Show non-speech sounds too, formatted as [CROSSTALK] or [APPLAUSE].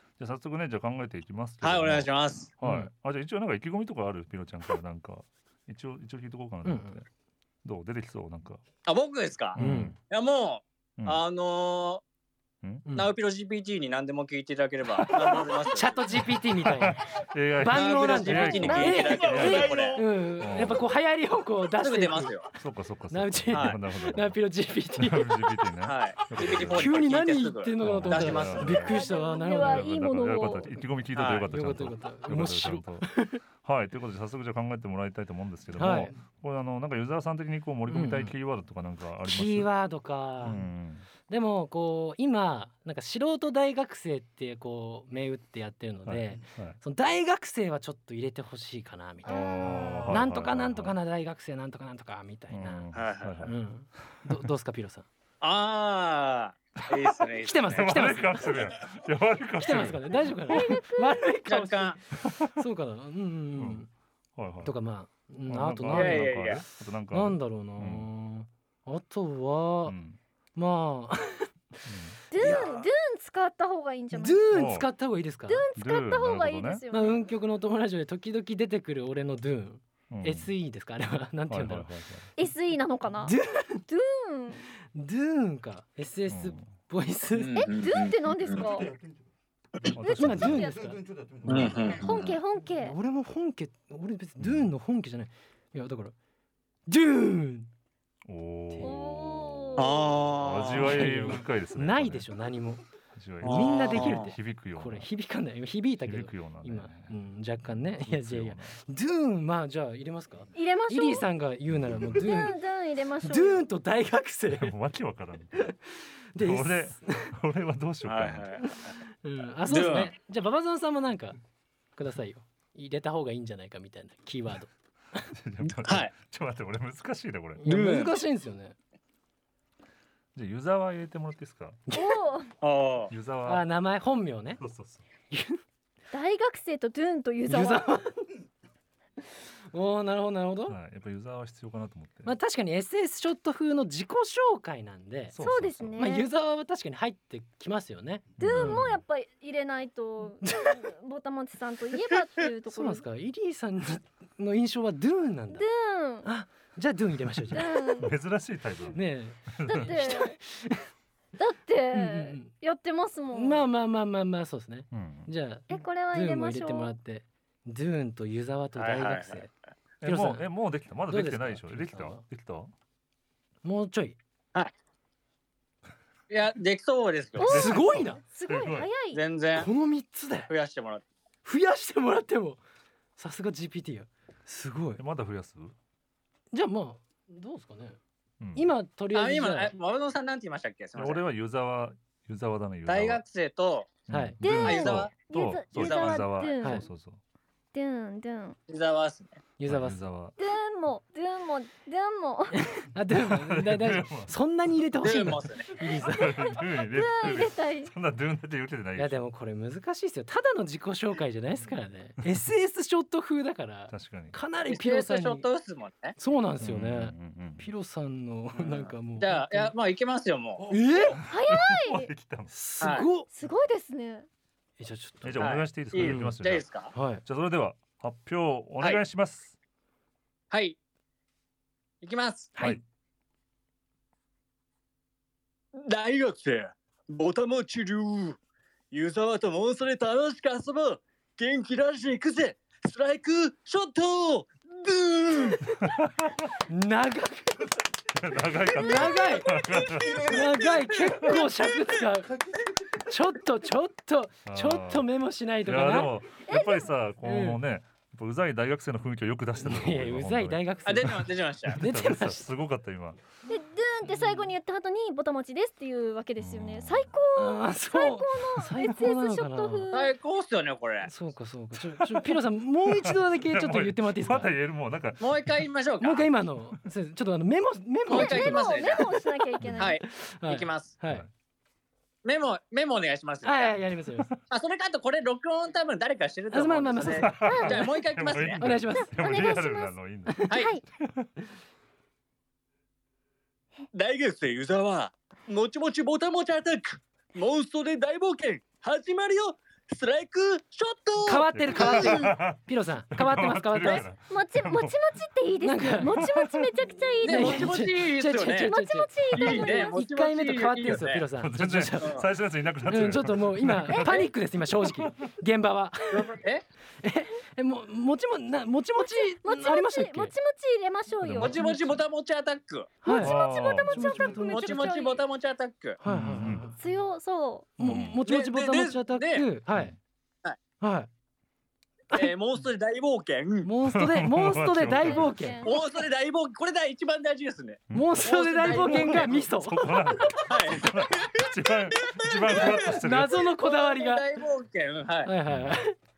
あ早速ねじゃあ考えていきますけどはい、お願いしまます。すはい、うんあじゃあ一応なんか意気込みとかあるピロちゃんからなんか一応一応聞いとこうかなと思って、うんうんどう出てきそうなんか、あ、僕ですか。ういんや、もうう、んあのうー、んナウピロ GPT に何でも聞いていただければ。何でも出ますよ [LAUGHS] チャット GPT みたいな AI 万能なんだナウピロ GPT に聞いていただければえーこれ。うんやっぱこう流行りをこう出すしぐて出いくますよ。そうかそうかそうかナウチなるほどなるほどナピロ [LAUGHS] GPT GPT ねはい。GPT-4 急に何言ってんのかなと出し思まっすたびっくりしたわなるほでどはあいいものをよかった。意気込み聞いといてよかった。ちゃんはいとよかったよかったよかったちゃんと面はい、ということで早速じゃあ考えてもらいたいと思うんですけども、はいこれあのなんかユーザーさん的にこう盛り込みたいキーワードとかなんかあります？キーワードか、うんでもこう今なんか素人大学生ってこう銘打ってやってるので、はいはいその大学生はちょっと入れてほしいかなみたいな、あーなんとかなんとかはな大学生なんとかなんとかみたいいはいはいはな、いうんはい。どどうすかピロさんああ。いいですね。いいっ来てますよ来てま悪すい顔してるやん。いや悪い顔来しててるまやん。すかね大丈夫かな悪いかも若しれな干。いそうかなうんうんうん、はいはい。とかまあ、うんああとなかなんんだあいるろやいやいやあとなんうかあるなんだろうな、あとは、うんまあドゥーンドゥーン使った方がいいんじドゃゥない？ドゥーン使った方がいいですかーン使った方がいいですよまあ、ね。運極の友達で時々出てくる俺のドゥーン、うん SE ですかあれは [LAUGHS] なんて言うんだろう、はいはいはいはい SE なのかな？ドゥドゥーンドゥーンか SS ボイス、え、ドドゥーンって何ですかちょっと？やっえちうんてみてょっと待ってちょっとちょっとやってみうてんうん本家本家。俺も本家俺別にドゥーンの本家じゃないいやだからドゥーンおおおー。ああ。味わい深いですね。ないでしょ。ょ何も味わいみんなできるっあーて響くような。これ響かない響いたけ響どくようなね。今、うん、若干ねい響やいくやようないやドゥーンまあじゃあ入れますか入れまイしょう。リーさんが言うならもうドゥドゥーーンンドゥーン入れましドょう。ゥーンと大 [LAUGHS] 学生もうわけわからん。でこれ俺はどうしようはいかはな。い。うん、あそうですドゥーンねじゃあババゾンさんもなんかくださいよ入れた方がいいんじゃないかみたいなキーワードはい。ちょっと待って、俺難しいな、これ。いじやドゥーン難しいんですよねゃあ、湯沢入れてもらっていいですか。おーおお。湯あ沢。名前本名ねそうそうそう。大学生とドゥーンとユーザ湯ー。沢 [LAUGHS] おおなるほどなるほど、はい、やっぱ湯沢は必要かなと思って。まあ確かに SS ショット風の自己紹介なんで、そそうですね。まあ湯沢は確かに入ってきますよね。ドゥーンもやっぱ。ぱり入れない [LAUGHS] とボタモチさんといえばっていうとこそうなろんですか。イリーさんの印象はドゥーンなんだ。ドあ、じゃあドゥーン入れましょうじゥゃあ。ーンドゥーン珍しいタイプ。ねだってだっうんうんうてんやってますえ、もん。まあまあまあまあまあそうですね。うん。じゃあえこれはド入ゥーれンもま入しれょてもらうっ。て、ドゥーンと湯沢と大学はいはいは生い。え、ヒロさんもう、え、もうできた、まだできてないでしょどうでできすたか。できた。もうちょい。いや、できそうですけど。すごいな。すごいすごい早い。全然この三つで増やしてもらって。増やしてもらっても、さすが GPT や。すごいえ、。まだ増やす。じゃあまあどうですかね。うん。今とりああ、えずじ今、ゃあえ、丸野さんなんて言いましたっけ。すみません俺は湯沢。湯沢だね。湯沢大学生とうんはいでで湯沢湯と沢そう湯そう沢湯沢ドゥーンそうそうそうドゥーンドゥーン。伊沢ですね。湯沢さん。沢ドゥーンもドゥーンもドゥーンもあでもだ大 [LAUGHS] 丈夫そんなに入れてほドしゥいーンんだもっすね。イリーさんドゥーン入れ入れたい。そんなドゥーンなんて言うてないいでやしでょもこれ難しいですよただの自己紹介じゃないですからね SS ショット風だから確かにかなりスピペローさんスショにット打つもんね。そうなんですようんうんねうんうんピロさんのうんなんかもうじゃあ、いや、まあ、いけますよ、もえもうできたのすごっすごいですね。えじゃあちょえっじゃあお願いしていいですか、はいい、きますう。よじゃあ、いじゃあいですか。とはいじゃあそれでは発表お願いします、はい。いきます。はい [LAUGHS] 大学生、ボタモチ流。湯沢とモンストで楽しく遊ぼう。元気出していくぜ。ストライクショットドゥーン長い長いか長い長い結構尺使うちょっとちょっと [LAUGHS] ちょっとメモしないいとかやでなもやっぱりさこのうんね、やっぱうざい大学生の雰囲気をよく出したと思ういやよいやうざい大学あ生出て [LAUGHS] ま出てました出てましたすごかった今でドゥーンって最後に言った後にボタン持ちですっていうわけですようねん最あーそう高最 SS 高なのショかットな風最高っすよねこれそうかそうかちょちょピロさんもう一度だけちょっと言ってもらっていいで [LAUGHS] すまかだ言えるもうなんかもう一回言いましょうかもう一回今のそうですちょっとあのメモメモをちょっともう一回行きますねメモをしなきゃいけない、はいはいいきますはいメモメモお願いしますはいはいやりますよあそれかあとこれ録音多分誰かしてるとま思あうんまあまであすそよあうですねねあじゃあもう一回行きますねお願いしますでもおリ願アいしますルなのいいんだはいはい大学生湯沢もちもちボタもちアタックモンストで大冒険始まるよストライクショット変わってる変わってるピロさん変わってます変わってますもちもちもちっていいですなんねかもちもちめちゃくちゃいいねですもちもちいいですよちょねもちもちいいと思いいいねまもち一回目と変わってるんですよいいピロよねさんちょ全ちょ然ち最ょ初のやついなくなってる、うん、ちょっともう今パニックです今正直現場はええももちもなもちもちもちもちありましたっけもちもち入れましょうよもちもちボタもちアタックはいあはいーもちもちアタックめもちちゃくもちゃいちいボタもちアタックはいはい強そううんももちもちボタン持ちアタででックはいはいはえーモンストで大冒険いモンスト [LAUGHS] でモンストで大冒大険冒モンストで大冒険これだ一番大事ですねモンストで大冒険がミソ [LAUGHS] そこなんだはい一番一番ふわっとしてるやつ謎のこだわりがは大冒険はいいはいはい